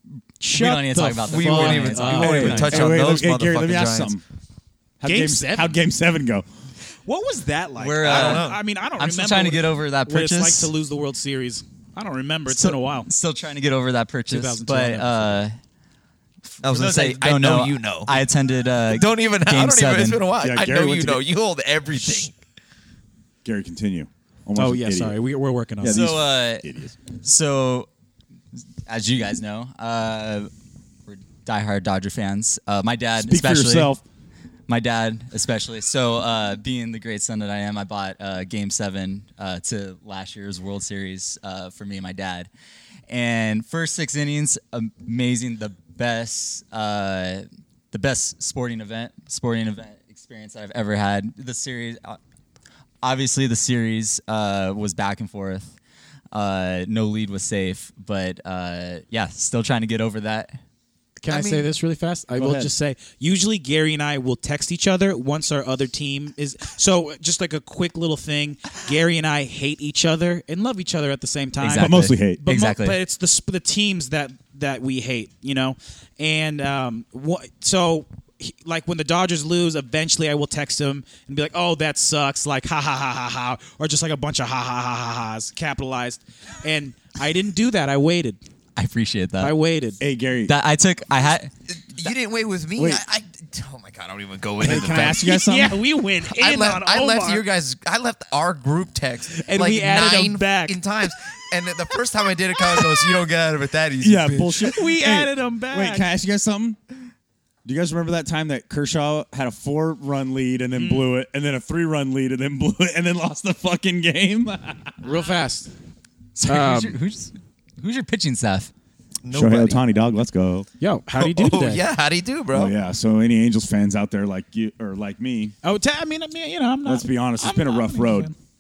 Shut don't need to the talk about this. We fuck won't even, we up. Uh, won't even touch Hey, on Oh, wait, those hey, motherfucking Gary, let me ask giants. something. How'd Game game, seven? How'd game seven go? What was that like? We're, uh, I don't know. I mean, I don't I'm remember. still trying to what- get over that what it's purchase. like to lose the World Series. I don't remember. It's still, been a while. Still trying to get over that purchase, 2002, but I uh, I was for gonna those say, that I don't know you know. I attended. Uh, Don't even. I Game don't even. It's seven. been a while. Yeah, I Gary know went you to know. get- You hold everything. Gary, continue. Almost Oh an yeah, idiot. sorry. We, we're working on Yeah, it. So, these uh, idiots. So, as you guys know, uh, we're diehard Dodger fans. Uh, my dad, Speak for especially. yourself. My dad, especially. So, uh, being the great son that I am, I bought uh, Game Seven uh, to last year's World Series uh, for me and my dad. And first six innings, amazing. The best, uh, the best sporting event, sporting event experience that I've ever had. The series, uh, obviously, the series uh, was back and forth. Uh, no lead was safe, but uh, yeah, still trying to get over that. Can I, I say mean- this really fast? I will ahead. just say usually Gary and I will text each other once our other team is so just like a quick little thing. Gary and I hate each other and love each other at the same time. Exactly. But mostly hate. But, mo- Exactly. but it's the sp- the teams that that we hate, you know. And um what so he- like when the Dodgers lose, eventually I will text him and be like, "Oh, that sucks!" Like ha ha ha ha ha, or just like a bunch of ha ha ha ha ha's capitalized. And I didn't do that. I waited. I appreciate that. I waited. Hey, Gary. that I took. I had. You didn't wait with me. Wait. I, I, oh my god, I don't even go into the can I fact- ask you guys something? Yeah, we went in I left, on I left Omar. your guys. I left our group text And like we added them nine back. fucking times. And the first time I did it, Kyle goes, "You don't get out of it that easy." Yeah, bitch." bullshit. We Hey, added him back. Wait, can I ask you guys something? Do you guys remember that time that Kershaw had a four-run lead and then blew it, and then a three-run lead and then blew it, and then lost the fucking game? real fast? Sorry, who's, your, who's, who's your pitching staff? Nobody. dog, let's go. Yo, how do you do oh today? yeah, how do you do, bro? Oh yeah. So any Angels fans out there like you or like me, Oh, ta- I mean, I mean, you know, I'm not. let's be honest, it's it's been a rough road.